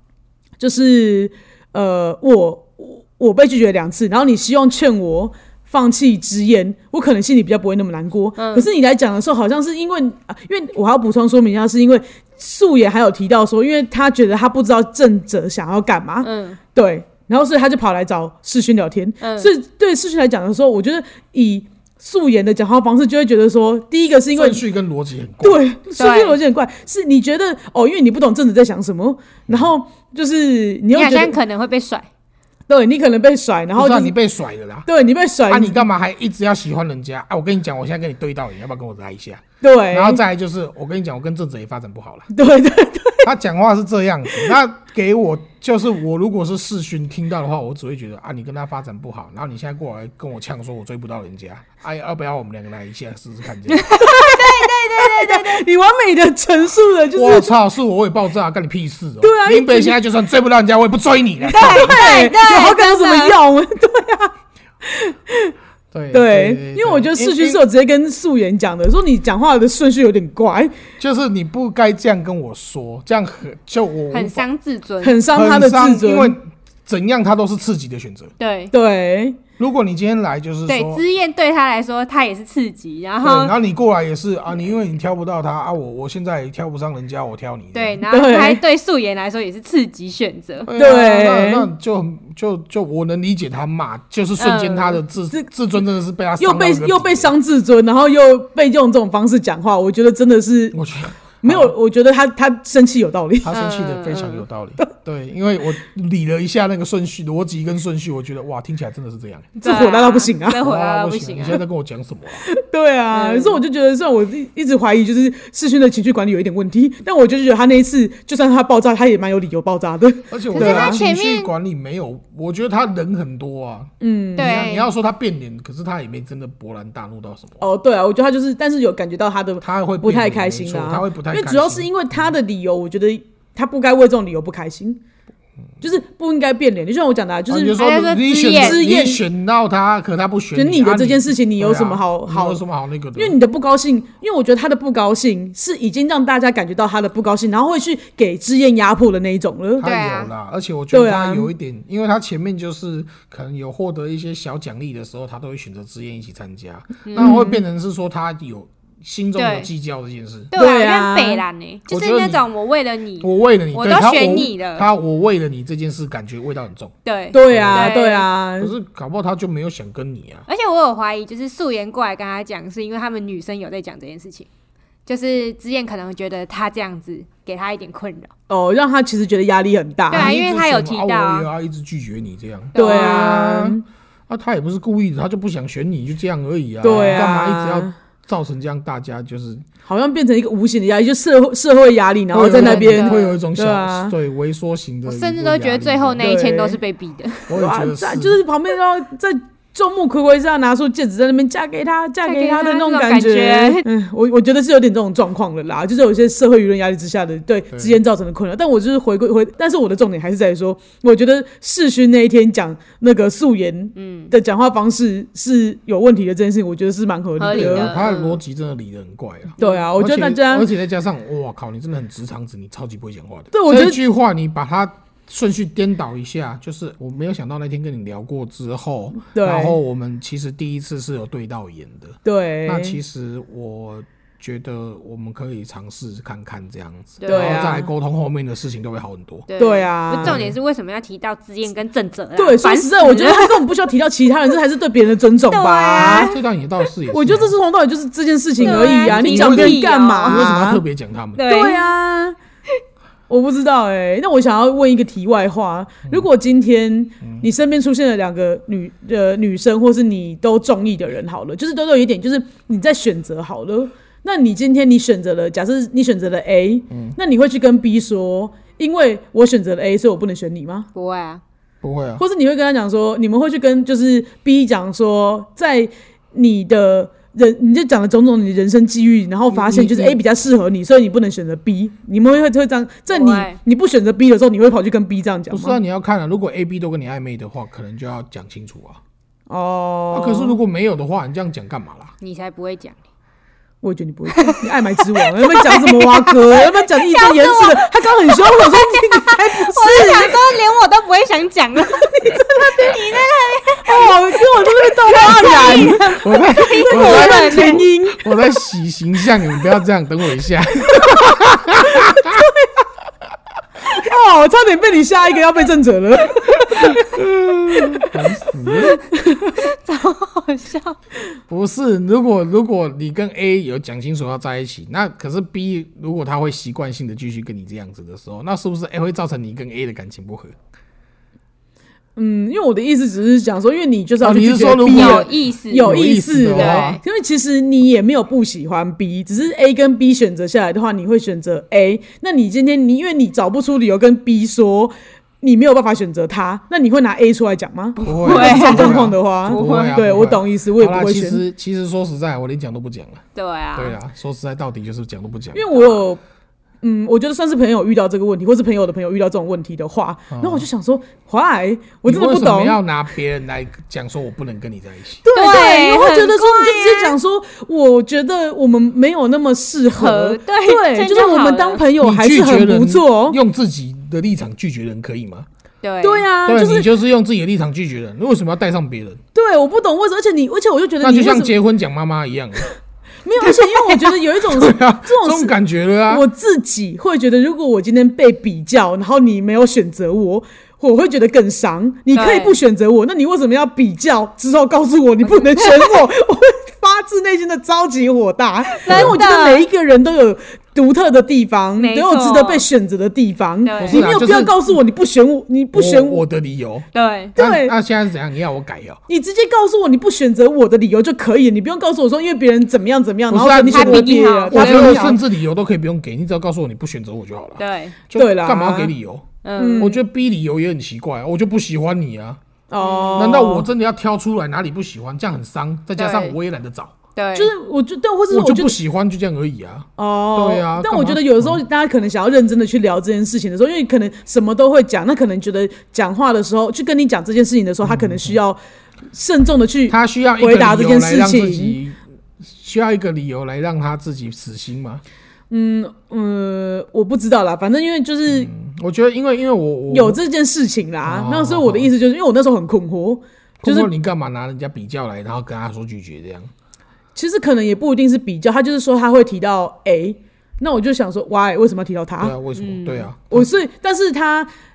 就是呃我我我被拒绝两次，然后你希望劝我。放弃直言，我可能心里比较不会那么难过。嗯可是你来讲的时候，好像是因为，啊因为我还要补充说明一下，是因为素颜还有提到说，因为他觉得他不知道正者想要干嘛，嗯对，然后所以他就跑来找世勋聊天。嗯所以对世勋来讲的时候，我觉得以素颜的讲话方式，就会觉得说，第一个是因为顺。序跟逻辑很怪。对，顺序逻辑很怪，是你觉得哦，因为你不懂正子在想什么，然后就是你你又好觉像得可能会被甩，对你可能被甩，然后不就是你被甩了啦。对你被甩，啊，你干嘛还一直要喜欢人家？啊，我跟你讲，我现在跟你对到眼，要不要跟我来一下？对，然后再来就是，我跟你讲，我跟郑哲也发展不好了。对对对 他讲话是这样子，那给我就是我如果是世勋听到的话，我只会觉得啊，你跟他发展不好，然后你现在过来跟我呛说，我追不到人家，哎、要不要我们两个来一下试试看？这样，对对，你完美的陈述了，就我是操，是我我也爆炸，干你屁事哦、对啊林北一直现在就算追不到人家，我也不追你了。对对对然后跟有什么真的用？对对对，因为我觉得世勋是有直接跟素颜讲的，说你讲话的顺序有点怪，就是你不该这样跟我说，这样很就我无很法伤自尊。很伤他的很伤自因为尊。怎样他都是刺激的选择。对对如果你今天来就是对，说知燕对他来说，他也是刺激，然对，然后后你过来也是啊，你因为你挑不到他啊，我我现在也挑不上人家，我挑你。对，然后对他对素颜来说也是刺激选择。对对啊，那那就很就就我能理解他骂，就是瞬间他的自这自尊真嗯的是被他伤又到被一个又被底。啊伤自尊，然后又被用这种方式讲话，我觉得真的是我觉得没有，我觉得他他生气有道 理。他生气的非常有道理。对，因为我理了一下那个顺序、逻辑跟顺序，我觉得哇，听起来真的是这样。这对啊火大到不行啊这火大哇到不不行，行你啊现！在在跟我讲什么啊？ 对啊，所以我就觉得，虽然我一一直怀疑就是世勋的情绪管理有一点问题，但我就觉得他那一次，就算他爆炸，他也蛮有理由爆炸的。而且可我觉是得他情前绪面管理没有，我觉得他人很多啊。你对，要说他变脸，可是他也没真的勃然大怒到什么。 哦，对啊，我觉得他就是，但是有感觉到他的他会不变太脸开没心错啊，他会不太因为开主要心是因为他的理由，我觉得他不该为这种理由不开心，就是不应该变脸。就像我讲的、嗯啊，就啊是你就觉说他就说你你自选愿自你愿选到他，可他不选得你的啊这件事情，你你有什么好对啊你好有什么好那个的？因为你的不高兴，因为我觉得他的不高兴是已经让大家感觉到他的不高兴，然后会去给知燕压迫的那一种了。他对啊有啦，而且我觉得对他啊有一点，因为他前面就是可能有获得一些小奖励的时候，他都会选择自愿一起参加，嗯那会变成是说他有心中有对计较这件事。对对啊啊，跟北兰呢，我就觉是得那你种我为了你，我为了你，我对都他选我你了他我为了你这件事，感觉味道很重。对。对啊，对对啊，可是搞不好他就没有想跟你啊。而且我有怀疑，就是素颜过来跟他讲，是因为他们女生有在讲这件事情，就是之燕可能觉得他这样子给他一点困扰。哦，让他其实觉得压力很大。对啊你一因为直他选有我提啊到啊我也要一直拒绝你这样。对对啊，啊，他也不是故意的，他就不想选你，就这样而已啊。对啊，干嘛一直要造成这样？大家就是好像变成一个无形的压力，就社会社会压力，然后会有在一那种边会有一种小对啊对微缩型的我一个压甚力，啊至都觉得最后那一千都是被逼的，我也觉得在是，就是旁边然后在众目睽睽之下拿出戒指在那边嫁给他，嫁给他的那种感嫁给他那种感觉嗯，我我觉得是有点这种状况了啦，就是有些社会舆论压力之下的对之间造成的困扰。但我就是回归回，但是我的重点还是在于说，我觉得世勋那一天讲那个素颜嗯，的讲话方式是有问题的这件事情，我觉得是蛮合理合理对啊的嗯他的逻辑真的理得很怪啊。对啊，我觉得大而且家而且再加上，哇靠，你真的很直肠子，你超级不会讲话的。对我觉得这句话你把它顺序颠倒一下，就是我没有想到那天跟你聊过之后，对然后我们其实第一次是有对到眼的，对，那其实我觉得我们可以尝试看看这样子，对啊然后再来沟通后面的事情都会好很多。对对啊不重点是为什么要提到之燕跟郑哲啦？对，说烦实死在，我觉得了他根本不需要提到其他人，这才是对别人的尊重吧。对啊这段也倒是也 是哎 啊，我觉得这是从头到尾就是这件事情而已对啊，啊你讲别人干嘛、啊你为什么要特别讲他们？对啊对啊，我不知道哎、那我想要问一个题外话：嗯如果今天你身边出现了两个女呃女生，或是你都中意的人，好了，就是都有一点，就是你在选择好了。那你今天你选择了，假设你选择了 A，、那嗯你会去跟 B 说，因为我选择了 A，所以我不能选你吗？不会啊，不会啊，或是你会跟他讲说，你们会去跟就是 B 讲说，在你的人，你就讲了种种你人生际遇，然后发现你就是你 A 比较适合你，所以你不能选择 B。你们会会这样，在你不会你不选择 B 的时候，你会跑去跟 B 这样讲不是啊，吗？你要看啊，如果 A、B 都跟你暧昧的话，可能就要讲清楚啊。哦啊，可是如果没有的话，你这样讲干嘛 啦？你才不会讲。我也觉得你不会， 你爱买之王，要不要讲什么蛙哥，要不要讲义正言辞的？他刚刚很凶，我说你你才不是。我就想说，连我都不会想讲啊 了。哦，跟我在那边逗花然，我在我我在在那边填音。我在洗形象，你们不要这样，等我一下。 哦，差点被你下一个要被正者了。好笑，不是，如果如果你跟 A 有讲清楚要在一起，那可是 B 如果他会习惯性的继续跟你这样子的时候，那是不是 A 会造成你跟 A 的感情不和？嗯，因为我的意思只是讲说，因为你就是要哦去你是拒绝说如 B 果的有意思，有有意意思思的的话，因为其实你也没有不喜欢 B，只是 A 跟 B 选择下来的话，你会选择 A。那你今天你因为你找不出理由跟 B 说你没有办法选择他，那你会拿 A 出来讲吗？不不会啊这种状况的话，不会对啊不会我懂意思，我也不好啦会其选，实其实说实在，我连讲都不讲了。对啊，对啊，说实在，到底就是讲都不讲。因为我有。嗯，我觉得算是朋友遇到这个问题，或是朋友的朋友遇到这种问题的话，然后我就想说，why？我真的不啊你为什么懂。要拿别人来讲说我不能跟你在一起？对对对，我会觉得说，很啊你就直接讲说，我觉得我们没有那么适合合，对这样就是就我好们了当朋友你还是拒绝很人不错哦。用自己的立场拒绝人可以吗？对对啊，对，就是你就是用自己的立场拒绝人，你为什么要带上别人？对，我不懂为什么，而且你，而且我就觉得那你就为什像么结婚讲妈妈一样，啊没有，而且因为我觉得有一种 这这种种事感觉了啊。我自己会觉得，如果我今天被比较，然后你没有选择我，我会觉得更伤。你可以对不选择我，那你为什么要比较之后告诉我你不能选我？我会发自内心的超级火大，因真的为我觉得每一个人都有。独特的地方，没都错有值得被选择的地方。对你没有必要告诉我你不选我，你不选我我，我的理由。对对那那现在是怎样？你要我改哦？你直接告诉我你不选择我的理由就可以，你不用告诉我说因为别人怎么样怎么样，不然是后啊说你他选择比你别人好啊，我他我比觉得你你好甚至理由都可以不用给，你只要告诉我你不选择我就好了。嗯对，就对啦干嘛给理由？嗯，我觉得逼理由也很奇怪啊，我就不喜欢你啊！哦，难道我真的要挑出来哪里不喜欢？这样很伤，再加上对我也懒得找，对，就是我就对，或者是我就觉不得喜欢，就这样而已啊。哦，对啊但干我嘛觉得有的时候大家可能想要认真的去聊这件事情的时候，因为可能什么都会讲，那可能觉得讲话的时候，去跟你讲这件事情的时候，他可能嗯需要慎重的去。他需要一个嗯回答这理由件来事让自情己，需要一个理由来让他自己死心吗？呃，我不知道啦，反正因为就是我觉得，因为因为我我有这件事情啦。哦那所以我的意思就是，因为我那时候很困惑，就就是是你干嘛拿人家比较来，然后跟他说拒绝这样？其实可能也不一定是比较，他就是说他会提到 A，那我就想说 why 为什么要提到他对？啊，为什嗯么？对啊，我是，但是他。